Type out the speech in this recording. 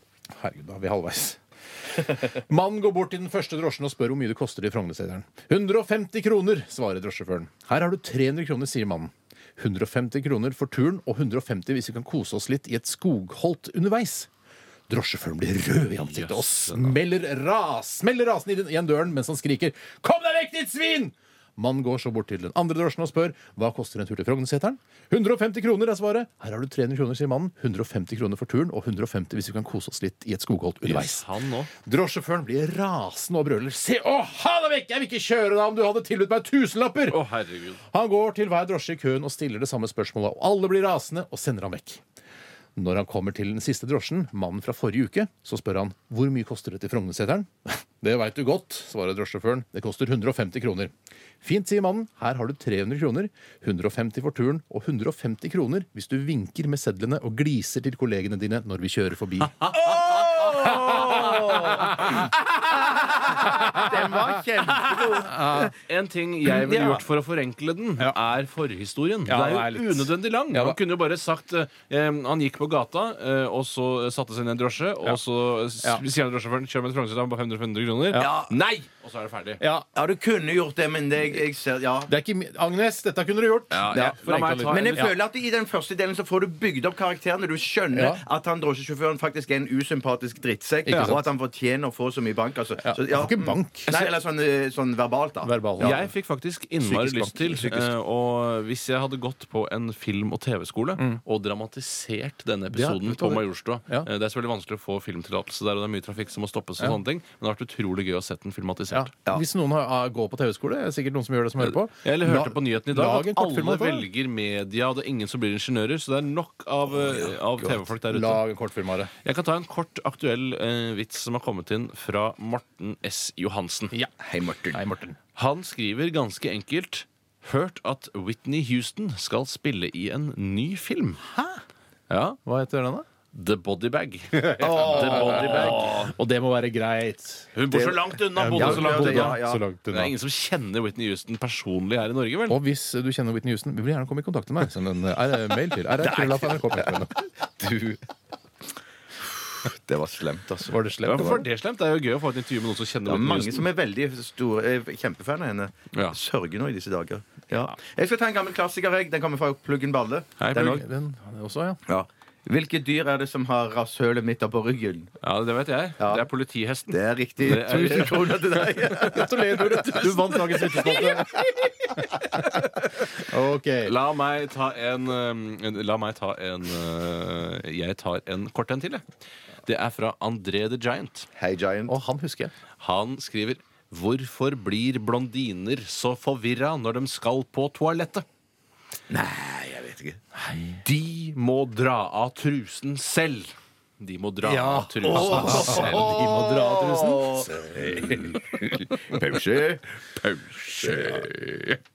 Herregud, da er vi halvveis. Mannen går bort til den første drosjen og spør hvor mye det koster i Frognerseteren. 150 kroner, svarer drosjesjåføren. Her har du 300 kroner, sier mannen. 150 kroner for turen og 150 hvis vi kan kose oss litt i et skogholt underveis. Drosjesjåføren blir rød i ansiktet og smeller, ras, smeller rasende i den- igjen døren mens han skriker 'Kom deg vekk, ditt svin!' Mannen går så bort til den andre drosjen og spør hva koster en tur til Frognerseteren. 150 kroner er svaret. Her har du 300 kroner, sier mannen. 150 kroner for turen og 150 hvis vi kan kose oss litt i et skogholt underveis. Han nå. Drosjesjåføren blir rasende og brøler. Se, å, ha deg vekk! Jeg vil ikke kjøre deg om du hadde tilbudt meg tusenlapper! Å, herregud. Han går til hver drosje i køen og stiller det samme spørsmålet, og alle blir rasende og sender ham vekk. Når han kommer til den siste drosjen, mannen fra forrige uke, så spør han hvor mye koster det til Frognerseteren? Det veit du godt, svarer drosjesjåføren. Det koster 150 kroner. Fint, sier mannen. Her har du 300 kroner. 150 for turen og 150 kroner hvis du vinker med sedlene og gliser til kollegene dine når vi kjører forbi. Den var kjempegod. Eh, En ting jeg ville Ja. gjort for å forenkle den, er forhistorien. Ja, det er det er jo litt- unødvendig lang. Ja, da. han kunne jo bare sagt eh, em, Han gikk på gata, eh, og så satte seg ned i en drosje, og så s- Ja. sier han drosjesjåføren kjør med et Frognerseteren på 500 kroner. Ja. Nei! Og så er det ferdig. Ja, Ja, du kunne gjort det, men det, jeg ser Ja. Det er ikke, mi- Agnes, dette kunne du gjort. Ja, ja. La meg ta Men jeg en- føler at i den første delen så får du bygd opp karakterene. Du skjønner Ja. at han drosjesjåføren faktisk er en usympatisk drittsekk, Ikke sant. og at han fortjener å få så mye bank. Altså. Så, Han får ikke mm. bank. Nei, eller sånn, eh, sånn verbalt, da. Verbal. Ja. Jeg fikk faktisk innmari Psykisk lyst til, vanskelig. Psykisk. eh, og hvis jeg hadde gått på en film- og TV-skole og dramatisert denne episoden vet du på hva det- Majorstua Mm. Ja. eh, Det er selvfølgelig vanskelig å få filmtillatelse der, og det er mye trafikk som må stoppes, og sånne ting men det har vært utrolig gøy å sett den Ja. filmatisert. Hvis noen har, ah, går på TV-skole, er det sikkert noen som gjør det som hører på. Jeg hørte La- på nyheten i dag lag en at kortfilm alle av det. velger media, og det er ingen som blir ingeniører, så det er nok av, eh, av TV-folk der ute. Lag en kortfilm av det. Jeg kan ta en kort, aktuell eh, vits som har kommet inn fra Morten S. Johansen. Hei, Morten. Nei, Morten. Han skriver ganske enkelt Hørt at Whitney Houston skal spille i en ny film. Hæ? Ja. Hva heter den, da? The Bodybag. The Body Bag. Og det må være greit. Hun bor så langt unna! Bodde ja, så langt ja, unna. ja, ja. Så langt Det er unna. ingen som kjenner Whitney Houston personlig her i Norge, vel? Og hvis du kjenner Whitney Houston, vil du gjerne komme i kontakt med meg. Send en eh, mail til rr.nrk.no. Du Det var slemt, altså. Var det Ja, slemt? Hvorfor er det slemt? Det er jo gøy å få et intervju med noen som Det kjenner er Whitney mange Houston. som er veldig store er kjempefan av henne. Ja. Sørger nå i disse dager. Ja. Jeg skal ta en gammel klassiker. jeg. Den kommer fra Pluggen Balle. Hei, Den Plugg. også. Den den også, ja. ja. Hvilke dyr er det som har rasshølet midt oppå ryggen? Ja, det vet jeg. Ja. Det er politihesten. Det er riktig. Det er- 1000 kroner til deg. Gratulerer, Tore. Du vant dagens vitsespalte. OK. La meg ta en eh, La meg ta en eh, Jeg tar en kort en til, jeg. Det er fra André the Giant. Hei, Giant. Og han husker jeg. Han skriver Hvorfor blir blondiner så forvirra når de skal på toalettet? Nei, jeg vet ikke. De må dra av trusen selv. De må dra av trusen selv. De må dra av trusen.